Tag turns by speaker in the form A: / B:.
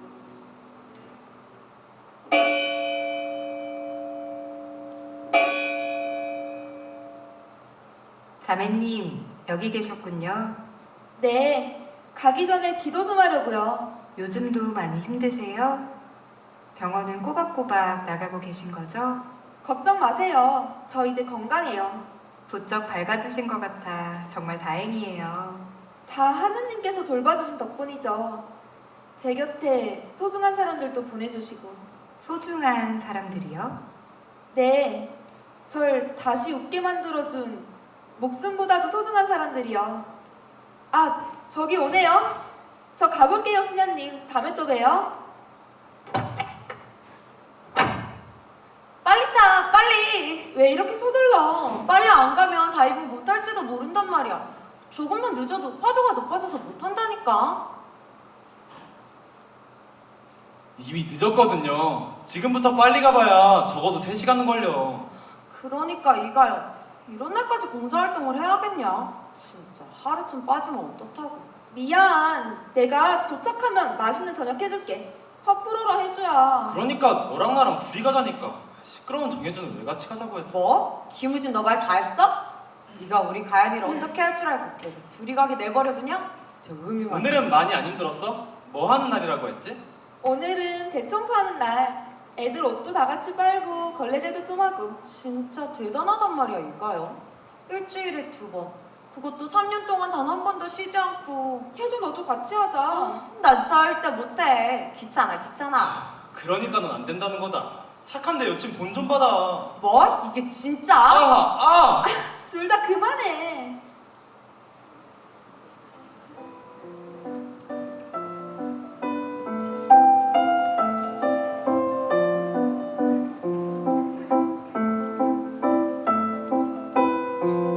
A: 자매님, 여기 계셨군요.
B: 네, 가기 전에 기도 좀 하려고요.
A: 요즘도 많이 힘드세요? 병원은 꼬박꼬박 나가고 계신 거죠?
B: 걱정 마세요. 저 이제 건강해요.
A: 부쩍 밝아지신 것 같아 정말 다행이에요.
B: 다 하느님께서 돌봐주신 덕분이죠. 제 곁에 소중한 사람들도 보내주시고.
A: 소중한 사람들이요?
B: 네, 절 다시 웃게 만들어준 목숨보다도 소중한 사람들이요. 아, 저기 오네요. 저 가볼게요, 수녀님. 다음에 또 봬요.
C: 빨리 타, 빨리.
B: 왜 이렇게 서둘러?
C: 빨리 안 가면 다이빙 못할지도 모른단 말이야. 조금만 늦어도 파도가 높아져서 못한다니까.
D: 이미 늦었거든요. 지금부터 빨리 가봐야 적어도 3시간은 걸려.
C: 그러니까 이가요. 이런 날까지 봉사활동을 해야겠냐? 진짜 하루쯤 빠지면 어떡하고.
B: 미안. 내가 도착하면 맛있는 저녁 해줄게. 화풀어라 해줘야.
D: 그러니까 너랑 나랑 둘이 가자니까. 시끄러운 정해주는 왜 같이 가자고 해서.
C: 뭐? 김우진 너 말 다 했어? 네가 우리 가연이를 어떻게 할 줄 알고 여기 둘이 가게 내버려두냐? 저 음흉한.
D: 오늘은 많이 안 힘들었어? 뭐 하는 날이라고 했지?
B: 오늘은 대청소하는 날. 애들 옷도 다 같이 빨고 걸레질도 좀 하고.
C: 진짜 대단하단 말이야 이가요. 일주일에 두 번. 그것도 3년 동안 단 한 번도 쉬지 않고.
B: 혜주 너도 같이 하자.
C: 아, 난 절대 못해. 귀찮아 귀찮아.
D: 그러니까 넌 안 된다는 거다. 착한데 여친 본좀 받아.
C: 뭐? 이게 진짜?
D: 아! 아!
B: 둘 다 그만해.